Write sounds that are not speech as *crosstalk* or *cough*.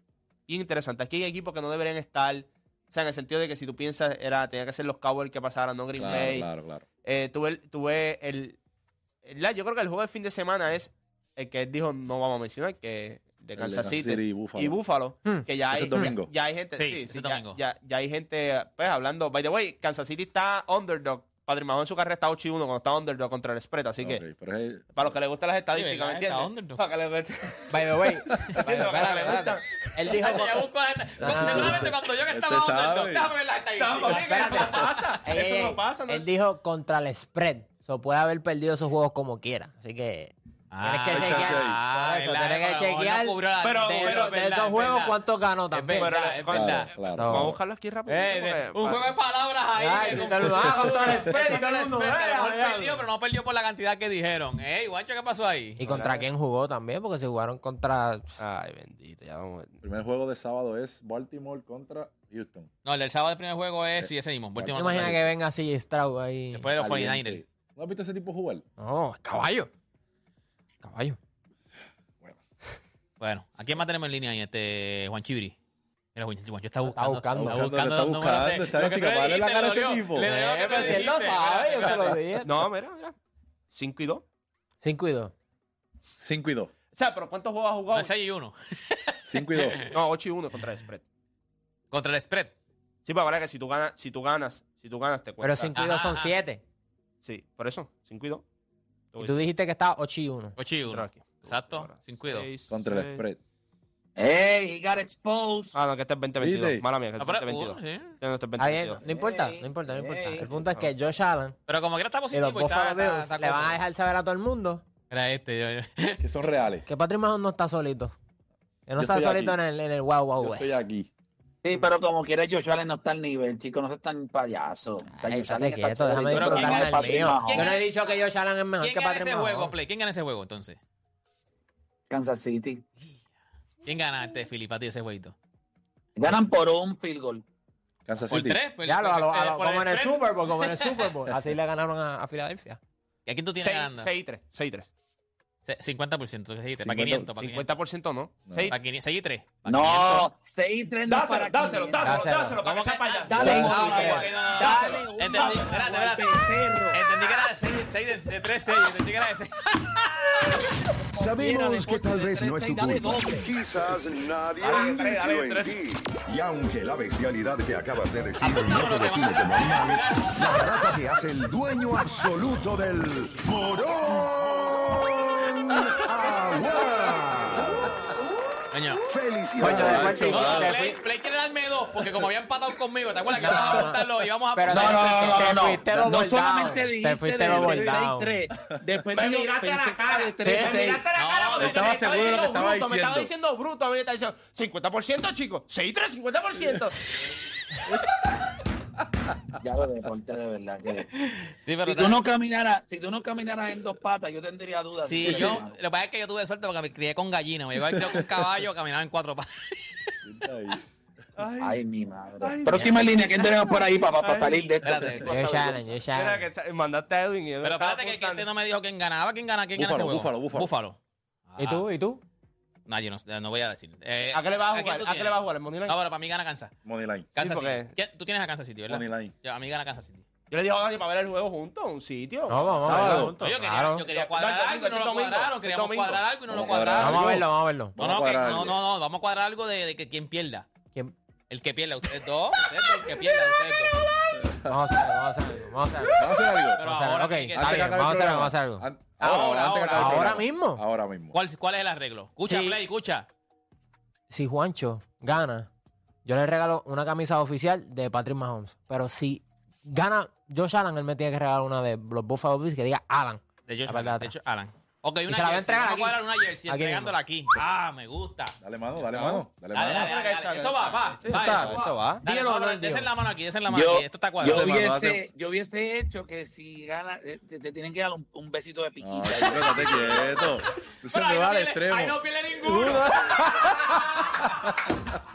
bien interesante. Aquí hay equipos que no deberían estar, o sea, en el sentido de que si tú piensas era tenía que ser los Cowboys que pasaran, no Green Claro, Bay. claro, claro. Eh, tuve, el- tuve el, la- Yo creo que el juego de fin de semana es el que él dijo, no vamos a mencionar, que de El Kansas City, y Buffalo. y Buffalo. Hmm. Que ya Ese hay, es domingo. ya hay gente. Sí, Sí, ese sí, es ya, domingo. ya- ya hay gente, pues, hablando. By the way, Kansas City está underdog. Patrick Mahomes en su carrera está 8 y 1 cuando está underdog contra el spread. Así que, Ok, pero es- para los que les gustan las Sí, estadísticas, ¿verdad? ¿me Está entiendes? underdog. Para que les guste. *laughs* *laughs* By the way, by the Entiendo way, que espérate, le gusta. espérate. Él dijo. Ah. Ya busco a esta- No, no, seguramente cuando yo que este estaba sabe. underdog, déjame ver las No, papi, estadísticas. que eso no pasa. Ey, Eso ey, no pasa. ¿no? Eh, Él dijo contra el spread. So puede haber perdido esos juegos como quiera. Así que. tienes que hay chance chequear. ahí. Ah, Eso, verdad, tienes que a lo mejor no chequear. cubrió la- Pero- de, pero esos- de verdad, esos es juegos, verdad. ¿cuánto ganó también? verdad, Pero- es Claro, verdad. claro. No. Vamos a buscarlo aquí rápido. Eh, de- porque- un juego de palabras ahí. Ah, Ay, que sí, con- todo el mundo, *laughs* ah, contra el spread, Contra todo el mundo, spread, a lo mejor vaya, perdió, pero no perdió por la cantidad que dijeron. Ey, guacho, ¿qué pasó ahí? ¿Y contra quién jugó también? Porque se jugaron contra. Ay, bendito, ya vamos. El primer juego de sábado es Baltimore contra Houston. No, el del sábado del primer juego es, sí, ese mismo. Baltimore Imagina contra- que venga así Straub ahí. Después de los Caliente. 49ers. ¿No has visto ese tipo jugar? No, caballo. Caballo. Bueno, ¿a quién más tenemos en línea ahí? Este, Juan Chibri. Mira, Juan, Juan, yo está buscando. buscando. Ah, Está Está buscando, buscando, los está números buscando, de- está lo que tú buscando, para darle le la dijiste, cara a le este dio, tipo. le dio lo que Eh, tú pero si él lo dijiste, sabe, yo espérate, se lo dije. No, mira, mira. 5 y 2. 5 y 2. 5 y 2. O sea, pero ¿cuántos juegos ha No jugado? es 6 y 1. 5 *laughs* y 2. No, 8 y 1 contra el spread. Contra el spread. Sí, para verdad que si tú ganas, si tú ganas, si tú ganas, te cuesta. Pero 5 y 2 son Ajá. 7. Sí, por eso, 5 y 2. Y tú dijiste que estaba 8 y 1. 8 y 1. Exacto, 5 y 2. Contra el spread. Hey, he got exposed. Ah, no, que este es 2022. Dile. Mala mía, que Ah, este es pero, 2022. sí. Ya no, este es Está bien, 2022. no importa, Ey, no importa, no importa. ey. El punto es que Josh Allen pero como quiera está y los positivo. y está- Buffalo está- Bills está le van a cuatro. dejar saber a todo el mundo Era este. yo- yo- *laughs* Que son reales. que Patrick Mahomes no está solito. Que no Yo está estoy solito aquí. en el, en el Wow Wow Yo West. estoy aquí. Sí, pero como quiera, Josh Allen no está al nivel, chico, no seas tan payaso. Está Ay, Josh Allen estate que está quieto, todo déjame el programa disfrutar de del Patrick mío. Mahomes. Yo no he dicho que Josh Allen es mejor ¿Quién que gana Patrick ese Mahomes. juego, Play? ¿Quién gana ese juego entonces? Kansas City. ¿Quién gana este Filipati ese jueguito? Ganan por un field goal. Kansas Por City. tres, pues, Ya, lo- a lo- a eh, lo- por como en el tres. Super Bowl, como en el Super Bowl. Así le ganaron a, a Filadelfia. ¿Y a quién tú tienes 6, ganando? 6-3, 6-3. Se- 50%, que se dice, 50, para 500, para 500. 50% no. Seis- Para 500, 6 y 3. No, 6 y 3 no es Dáselo, para dáselo, 500. dáselo, Dáselo. dáselo, para que sea payaso. Dale, Seis, dale, dale, dale, dáselo. dale, un Entendí, vaso espérate, al espérate. becerro. Entendí que era de 6, de 3, 6. Entendí que era de 6. Sabemos que tal vez no es tu Dale culpa. doble. Quizás nadie Dale, ha dale, invertido dale, en dale. ti. Y aunque la bestialidad que acabas de decir no Apuntámoslo, te te define vamos a- como animal, la barata te hace el dueño absoluto del morón agua. *laughs* Coño. Felicidades. No, Chaval. Play, Play quiere darme dos, porque como había empatado conmigo, ¿te acuerdas que íbamos a apostarlo? Íbamos a Pero apostar- te- te- no, te no. fuiste No doble solamente down. dijiste Te fuiste del doble 6 down. 3, después Me dijo, miraste a la pensé cara. de Me tres, seis. miraste a la cara No, porque estaba te- seguro que estaba bruto, Me estaba diciendo. diciendo bruto. A mí me estaba diciendo 50%, chicos. 6-3, 50%. Ya lo deporte de verdad que. Sí, pero Si tú no caminaras, si tú no caminaras en dos patas, yo tendría dudas. Sí, Pero, yo, hermano, lo que pasa es que yo tuve suerte porque me crié con gallina, me llegó el con caballo, caminaba en cuatro patas. Ay, mi madre. Próxima línea, ¿quién tenemos por ahí para, para salir de esto? Espérate, Esto Josh está Allen, Josh Mira Allen. que sa- mandaste a Edwin y yo Pero estaba espérate que, que apuntando. este no me dijo quién ganaba, quién gana, quién gana ese Búfalo, juego. búfalo, búfalo. Búfalo. Ah. ¿Y tú? ¿Y tú? No, yo no, no voy a decir. Eh, ¿A qué le vas a quién jugar? tú ¿A qué tienes? le vas a jugar? ¿El Moneyline? No, pero para mí gana Kansas. Money line. Kansas porque- City. ¿Quién- Tú tienes a Kansas City, ¿verdad? Money line. Yo- a mí gana Kansas City. Yo le dije a Dani para ver el juego juntos, un sitio. No, vamos a verlo Sábado. juntos. Oye, yo, quería, Claro. yo quería No, cuadrar domingo, algo y no es lo domingo, cuadraron. es Queríamos domingo. cuadrar algo y no lo Vamos a cuadrar Vamos a algo. cuadraron. verlo, vamos a verlo. No, Vamos no, a que- cuadrar no, algo. no, no, vamos a cuadrar algo de, de que quien pierda. ¿Quién? El que pierda, ustedes dos, ustedes dos, el que pierda, ustedes dos. Vamos a hacer algo, vamos a hacer algo, vamos a hacer algo. Vamos a hacer algo. Pero Vamos a hacer algo. ahora Ok, sí que está sí. Antes que bien, acabe vamos a hacer el algo, vamos a hacer programa. algo. An- Ahora, Ahora, antes que acabe el ahora. programa. Ahora mismo. Ahora mismo. ¿Cuál, ¿Cuál es el arreglo? Escucha, Sí. Play, escucha. Si Juancho gana, yo le regalo una camisa oficial de Patrick Mahomes. Pero si gana Josh Allen, él me tiene que regalar una de los Buffalo Bills que diga Allen. De Josh La Allen. verdad. De hecho, Alan. Ok, una se la va a jersey. entregar Vamos a aquí. cuadrar una jersey, Aquí entregándola aquí. Ah, me gusta. Dale mano, dale mano. Dale Dale, dale, mano. dale, dale. Eso va, va. Eso va, está, eso va. eso va. Dale, Dígalo, Pablo, no, desen dígalo. la mano aquí, desen la mano Yo, aquí. Esto está yo cuadrado. hubiese, yo hubiese hehecho que si gana, eh, te, te tienen que dar un, un besito de Ay, piquita. pero estate *laughs* quieto. Tú Pero siempre ahí no vas al pierde- Ahí no extremo. pierde ninguno.